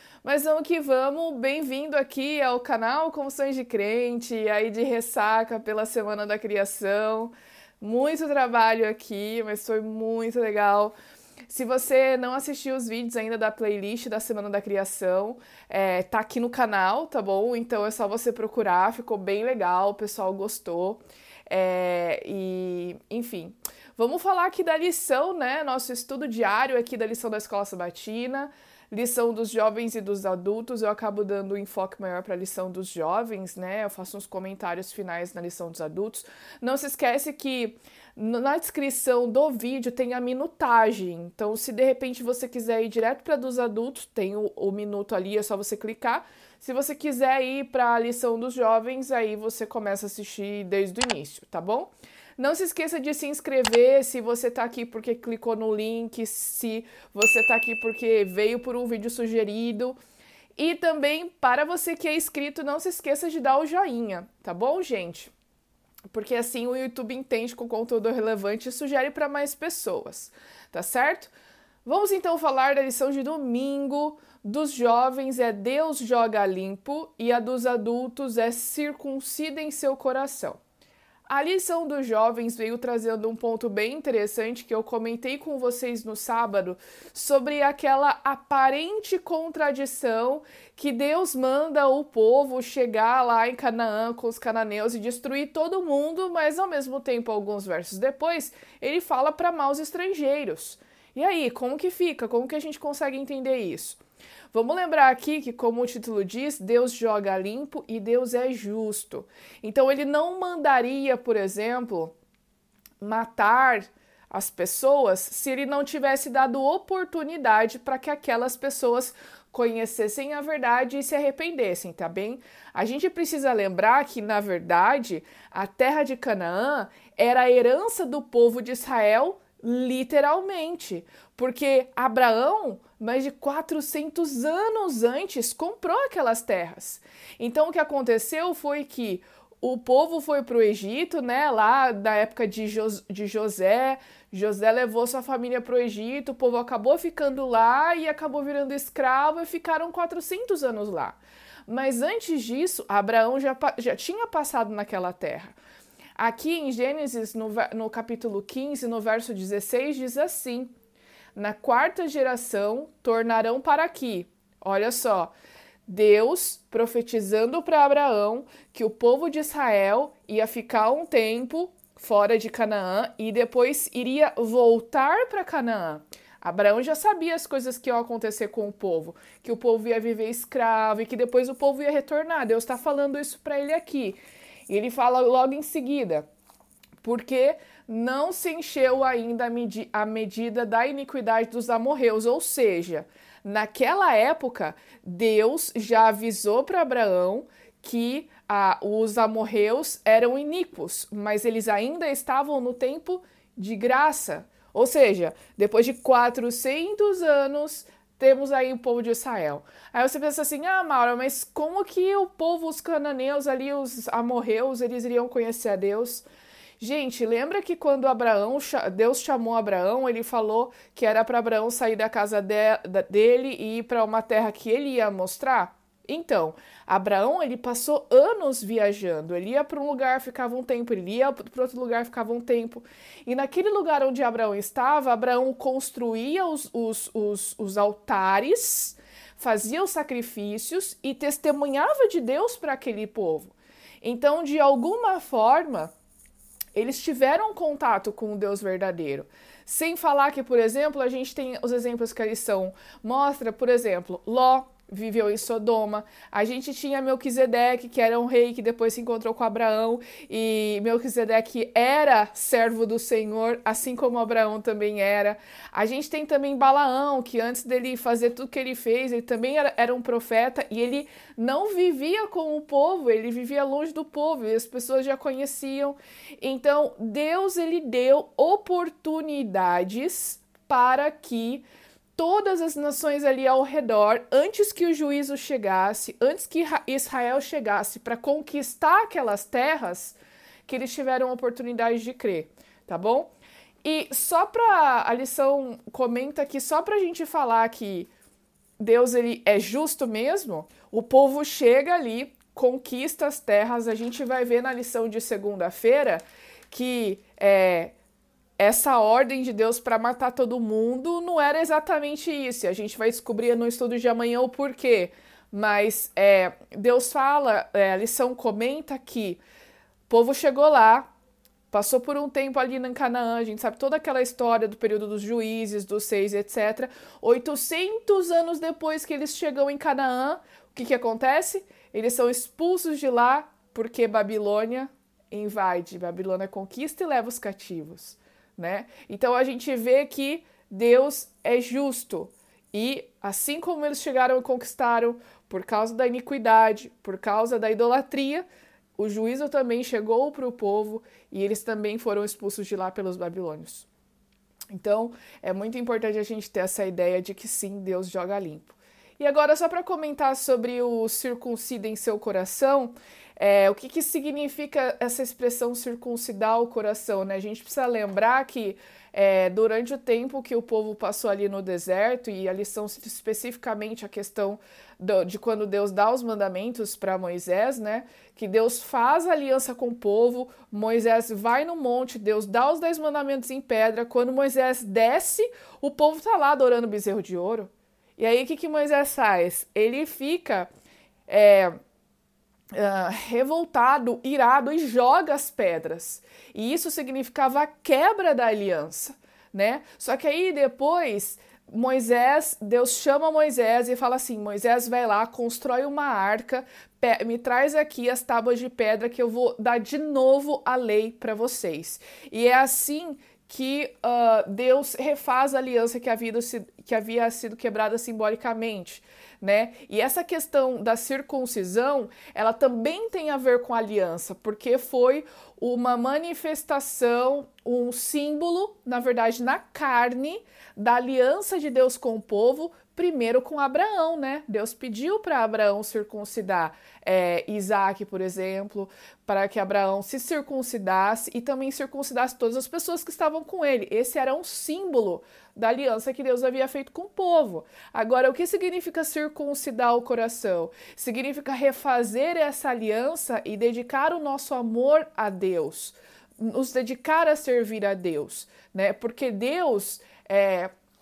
Mas vamos que vamos, bem-vindo aqui ao canal Confissões de Crente, aí de ressaca pela Semana da Criação. Muito trabalho aqui, mas foi muito legal. Se você não assistiu os vídeos ainda da playlist da Semana da Criação, é, tá aqui no canal, tá bom? Então é só você procurar, ficou bem legal, o pessoal gostou. É, e, enfim, vamos falar aqui da lição, né? Nosso estudo diário aqui da lição da Escola Sabatina lição dos jovens e dos adultos, eu acabo dando um enfoque maior para a lição dos jovens, né? Eu faço uns comentários finais na lição dos adultos. Não se esquece que na descrição do vídeo tem a minutagem. Então, se de repente você quiser ir direto para dos adultos, tem o, o minuto ali, é só você clicar. Se você quiser ir para a lição dos jovens, aí você começa a assistir desde o início, tá bom? Não se esqueça de se inscrever se você está aqui porque clicou no link, se você está aqui porque veio por um vídeo sugerido. E também, para você que é inscrito, não se esqueça de dar o joinha, tá bom, gente? Porque assim o YouTube entende que o conteúdo é relevante e sugere para mais pessoas, tá certo? Vamos então falar da lição de domingo. Dos jovens é Deus joga limpo e a dos adultos é circuncida em seu coração. A lição dos jovens veio trazendo um ponto bem interessante que eu comentei com vocês no sábado sobre aquela aparente contradição que Deus manda o povo chegar lá em Canaã com os cananeus e destruir todo mundo, mas ao mesmo tempo, alguns versos depois, ele fala para maus estrangeiros. E aí, como que fica? Como que a gente consegue entender isso? Vamos lembrar aqui que, como o título diz, Deus joga limpo e Deus é justo. Então, ele não mandaria, por exemplo, matar as pessoas se ele não tivesse dado oportunidade para que aquelas pessoas conhecessem a verdade e se arrependessem, tá bem? A gente precisa lembrar que, na verdade, a terra de Canaã era a herança do povo de Israel literalmente, porque Abraão, mais de 400 anos antes, comprou aquelas terras. Então o que aconteceu foi que o povo foi para o Egito, né? Lá da época de, de José. José levou sua família para o Egito, o povo acabou ficando lá e acabou virando escravo e ficaram 400 anos lá. Mas antes disso, Abraão já, já tinha passado naquela terra. Aqui em Gênesis, no, no capítulo 15, no verso 16, diz assim: Na quarta geração tornarão para aqui. Olha só, Deus profetizando para Abraão que o povo de Israel ia ficar um tempo fora de Canaã e depois iria voltar para Canaã. Abraão já sabia as coisas que iam acontecer com o povo, que o povo ia viver escravo e que depois o povo ia retornar. Deus está falando isso para ele aqui. E ele fala logo em seguida: porque não se encheu ainda a, medi a medida da iniquidade dos amorreus, ou seja, naquela época, Deus já avisou para Abraão que ah, os amorreus eram iníquos, mas eles ainda estavam no tempo de graça. Ou seja, depois de 400 anos, temos aí o povo de Israel. Aí você pensa assim, ah, Maura, mas como que o povo, os cananeus ali, os amorreus, eles iriam conhecer a Deus? Gente, lembra que quando Abraão, Deus chamou Abraão, ele falou que era para Abraão sair da casa de, dele e ir para uma terra que ele ia mostrar? Então, Abraão, ele passou anos viajando. Ele ia para um lugar, ficava um tempo, ele ia para outro lugar, ficava um tempo. E naquele lugar onde Abraão estava, Abraão construía os, os, os, os altares, fazia os sacrifícios e testemunhava de Deus para aquele povo. Então, de alguma forma, eles tiveram contato com o Deus verdadeiro. Sem falar que, por exemplo, a gente tem os exemplos que a lição mostra, por exemplo, Ló, viveu em Sodoma. A gente tinha Melquisedeque, que era um rei que depois se encontrou com Abraão, e Melquisedeque era servo do Senhor, assim como Abraão também era. A gente tem também Balaão, que antes dele fazer tudo que ele fez, ele também era, era um profeta, e ele não vivia com o povo, ele vivia longe do povo, e as pessoas já conheciam. Então, Deus ele deu oportunidades para que todas as nações ali ao redor, antes que o juízo chegasse, antes que Israel chegasse para conquistar aquelas terras, que eles tiveram a oportunidade de crer, tá bom? E só para a lição comenta aqui só para a gente falar que Deus ele é justo mesmo, o povo chega ali, conquista as terras. A gente vai ver na lição de segunda-feira que é, essa ordem de Deus para matar todo mundo não era exatamente isso. A gente vai descobrir no estudo de amanhã o porquê. Mas é, Deus fala, é, a lição comenta que o povo chegou lá, passou por um tempo ali em Canaã, a gente sabe toda aquela história do período dos juízes, dos seis, etc. 800 anos depois que eles chegam em Canaã, o que, que acontece? Eles são expulsos de lá porque Babilônia invade, Babilônia conquista e leva os cativos né? Então a gente vê que Deus é justo e assim como eles chegaram e conquistaram por causa da iniquidade, por causa da idolatria, o juízo também chegou para o povo e eles também foram expulsos de lá pelos babilônios. Então, é muito importante a gente ter essa ideia de que sim, Deus joga limpo. E agora, só para comentar sobre o circuncida em seu coração, é, o que, que significa essa expressão circuncidar o coração? Né? A gente precisa lembrar que é, durante o tempo que o povo passou ali no deserto, e a lição especificamente a questão do, de quando Deus dá os mandamentos para Moisés, né? Que Deus faz aliança com o povo, Moisés vai no monte, Deus dá os dez mandamentos em pedra. Quando Moisés desce, o povo está lá adorando bezerro de ouro. E aí o que, que Moisés faz? Ele fica. É, revoltado, irado e joga as pedras. E isso significava a quebra da aliança, né? Só que aí depois Moisés, Deus chama Moisés e fala assim: Moisés vai lá, constrói uma arca, me traz aqui as tábuas de pedra que eu vou dar de novo a lei para vocês. E é assim que uh, Deus refaz a aliança que havia, que havia sido quebrada simbolicamente né? E essa questão da circuncisão, ela também tem a ver com aliança, porque foi uma manifestação, um símbolo, na verdade, na carne da aliança de Deus com o povo, primeiro com Abraão, né? Deus pediu para Abraão circuncidar é, Isaac, por exemplo, para que Abraão se circuncidasse e também circuncidasse todas as pessoas que estavam com ele. Esse era um símbolo da aliança que Deus havia feito com o povo. Agora, o que significa circuncidar o coração? Significa refazer essa aliança e dedicar o nosso amor a Deus, nos dedicar a servir a Deus, né? Porque Deus é